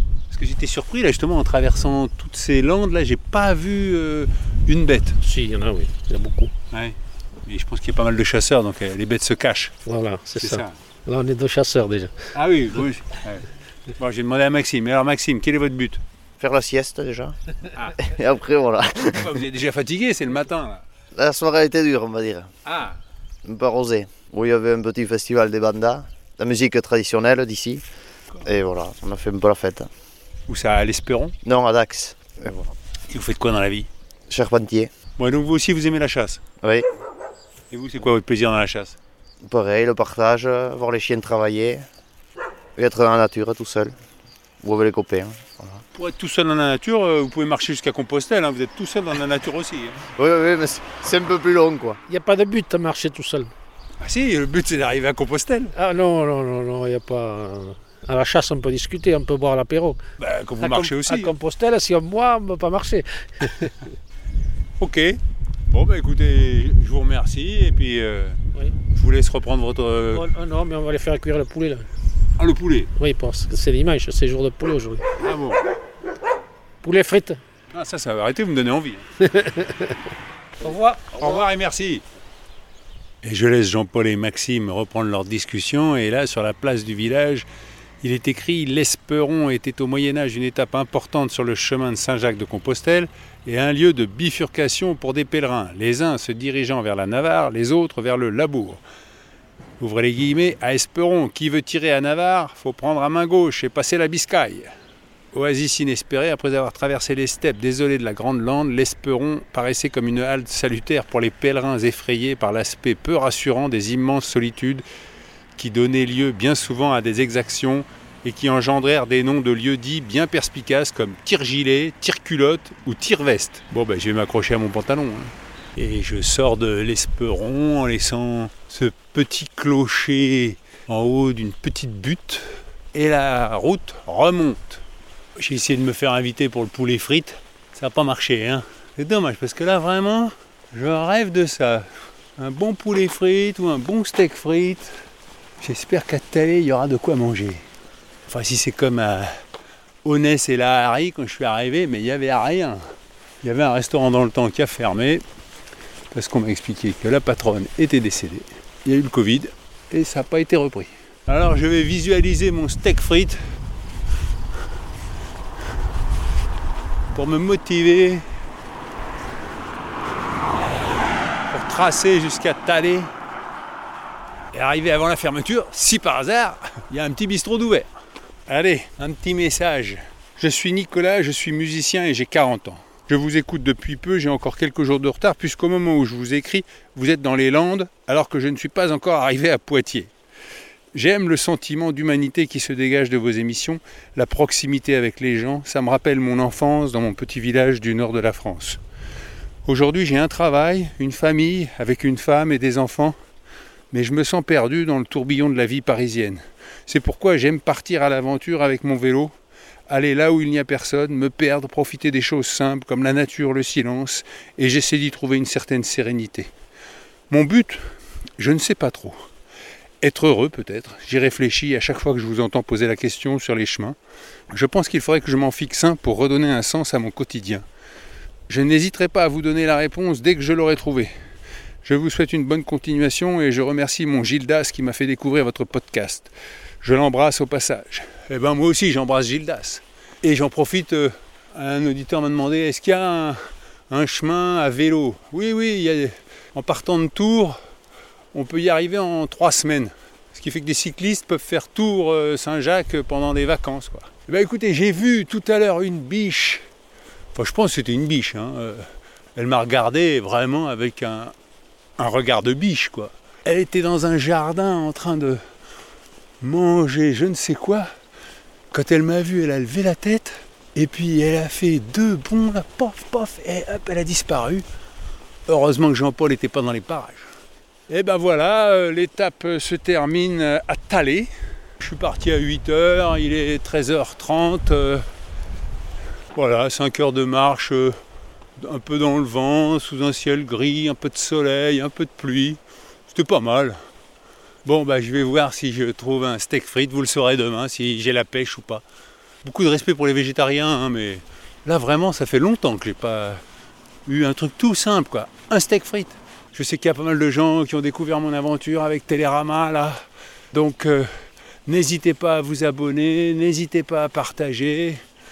Parce que j'étais surpris, là, justement, en traversant toutes ces landes, là, j'ai pas vu euh, une bête Si, il y en a, oui. Il y en a beaucoup. Ouais. Et je pense qu'il y a pas mal de chasseurs, donc euh, les bêtes se cachent. Voilà, c'est ça. Là, on est deux chasseurs déjà. Ah oui, oui. Bon, j'ai demandé à Maxime. Alors, Maxime, quel est votre but? Faire la sieste déjà. Ah. Et après, voilà. Vous êtes déjà fatigué, c'est le matin là. La soirée a été dure, on va dire. Ah, Un peu arrosée. Où il y avait un petit festival des bandas, la musique traditionnelle d'ici. Et voilà, on a fait un peu la fête. où ça à l'Espéron? Non, à Dax. Et voilà. Et vous faites quoi dans la vie? Charpentier. Bon, donc vous aussi vous aimez la chasse? Oui, Et vous, c'est quoi votre plaisir dans la chasse? Pareil, le partage, voir les chiens travailler. Et être dans la nature tout seul. Ou avec les copains. Pour être tout seul dans la nature, euh, vous pouvez marcher jusqu'à Compostelle, hein, vous êtes tout seul dans la nature aussi. hein. Oui, oui, mais c'est- un peu plus long, quoi. Il n'y a pas de but à marcher tout seul. Ah si, le but c'est d'arriver à Compostelle. Ah non, non, non, non, il n'y a pas. À la chasse, on peut discuter, on peut boire l'apéro. Bah, quand vous À marchez Com- aussi. À Compostelle, si on boit, on ne peut pas marcher. Ok. Bon, bah écoutez, je vous remercie et puis euh, Oui. je vous laisse reprendre votre. euh, Oh, oh non, mais on va aller faire cuire le poulet là. Ah, le poulet. Oui, parce que c'est dimanche, c'est jour de poulet aujourd'hui. Ah bon. Poulet frites. Ah, ça, ça va arrêter, vous me donnez envie. Au revoir. Au revoir et merci. Et je laisse Jean-Paul et Maxime reprendre leur discussion. Et là, sur la place du village, il est écrit L'Esperon était au Moyen-Âge une étape importante sur le chemin de Saint-Jacques de Compostelle et un lieu de bifurcation pour des pèlerins, les uns se dirigeant vers la Navarre, les autres vers le Labour. Ouvrez les guillemets, à Esperon, qui veut tirer à Navarre, faut prendre à main gauche et passer la Biscaye. Oasis inespérée, après avoir traversé les steppes désolées de la Grande Lande, l'Esperon paraissait comme une halte salutaire pour les pèlerins effrayés par l'aspect peu rassurant des immenses solitudes qui donnaient lieu bien souvent à des exactions et qui engendrèrent des noms de lieux dits bien perspicaces comme tire-gilet, tire-culotte ou tire-veste. Bon, ben, je vais m'accrocher à mon pantalon. hein. Et je sors de l'Esperon en laissant ce petit clocher en haut d'une petite butte et la route remonte. J'ai essayé de me faire inviter pour le poulet frites. Ça n'a pas marché, hein. C'est dommage parce que là, vraiment, je rêve de ça. Un bon poulet frites ou un bon steak frites. J'espère qu'à Talé, il y aura de quoi manger. Enfin, si c'est comme à Honès et la Harry quand je suis arrivé, mais il n'y avait rien. Il y avait un restaurant dans le temps qui a fermé parce qu'on m'a expliqué que la patronne était décédée. Il y a eu le Covid et ça n'a pas été repris. Alors je vais visualiser mon steak frites pour me motiver, pour tracer jusqu'à Talé et arriver avant la fermeture, si par hasard, il y a un petit bistrot d'ouvert. Allez, un petit message. Je suis Nicolas, je suis musicien et j'ai 40 ans. Je vous écoute depuis peu, j'ai encore quelques jours de retard, puisqu'au moment où je vous écris, vous êtes dans les Landes, alors que je ne suis pas encore arrivé à Poitiers. J'aime le sentiment d'humanité qui se dégage de vos émissions, la proximité avec les gens, ça me rappelle mon enfance dans mon petit village du nord de la France. Aujourd'hui j'ai un travail, une famille, avec une femme et des enfants, mais je me sens perdu dans le tourbillon de la vie parisienne. C'est pourquoi j'aime partir à l'aventure avec mon vélo, aller là où il n'y a personne, me perdre, profiter des choses simples comme la nature, le silence, et j'essaie d'y trouver une certaine sérénité. Mon but, je ne sais pas trop. Être heureux peut-être, j'y réfléchis à chaque fois que je vous entends poser la question sur les chemins. Je pense qu'il faudrait que je m'en fixe un pour redonner un sens à mon quotidien. Je n'hésiterai pas à vous donner la réponse dès que je l'aurai trouvée. Je vous souhaite une bonne continuation et je remercie mon Gildas qui m'a fait découvrir votre podcast. Je l'embrasse au passage. Eh ben moi aussi j'embrasse Gildas. Et j'en profite, euh, un auditeur m'a demandé est-ce qu'il y a un, chemin à vélo? Oui, oui, en partant de Tours, on peut y arriver en trois semaines. Ce qui fait que des cyclistes peuvent faire Tours euh, Saint-Jacques pendant des vacances. Eh ben écoutez, j'ai vu tout à l'heure une biche. Enfin, je pense que c'était une biche. hein, euh, Elle m'a regardé vraiment avec un, regard de biche. Elle était dans un jardin en train de manger je ne sais quoi. Quand elle m'a vu, elle a levé la tête et puis elle a fait deux bonds, là, pof, pof, et hop, elle a disparu. Heureusement que Jean-Paul n'était pas dans les parages. Et ben voilà, euh, l'étape euh, se termine euh, à Talé. Je suis parti à 8h, il est 13h30. euh, voilà, 5 heures de marche, un peu dans le vent, sous un ciel gris, un peu de soleil, un peu de pluie. C'était pas mal. Bon, bah, je vais voir si je trouve un steak frites. Vous le saurez demain si j'ai la pêche ou pas. Beaucoup de respect pour les végétariens, hein, mais là vraiment, ça fait longtemps que j'ai pas eu un truc tout simple, quoi. Un steak frites. Je sais qu'il y a pas mal de gens qui ont découvert mon aventure avec Télérama là. Donc, euh, n'hésitez pas à vous abonner, n'hésitez pas à partager.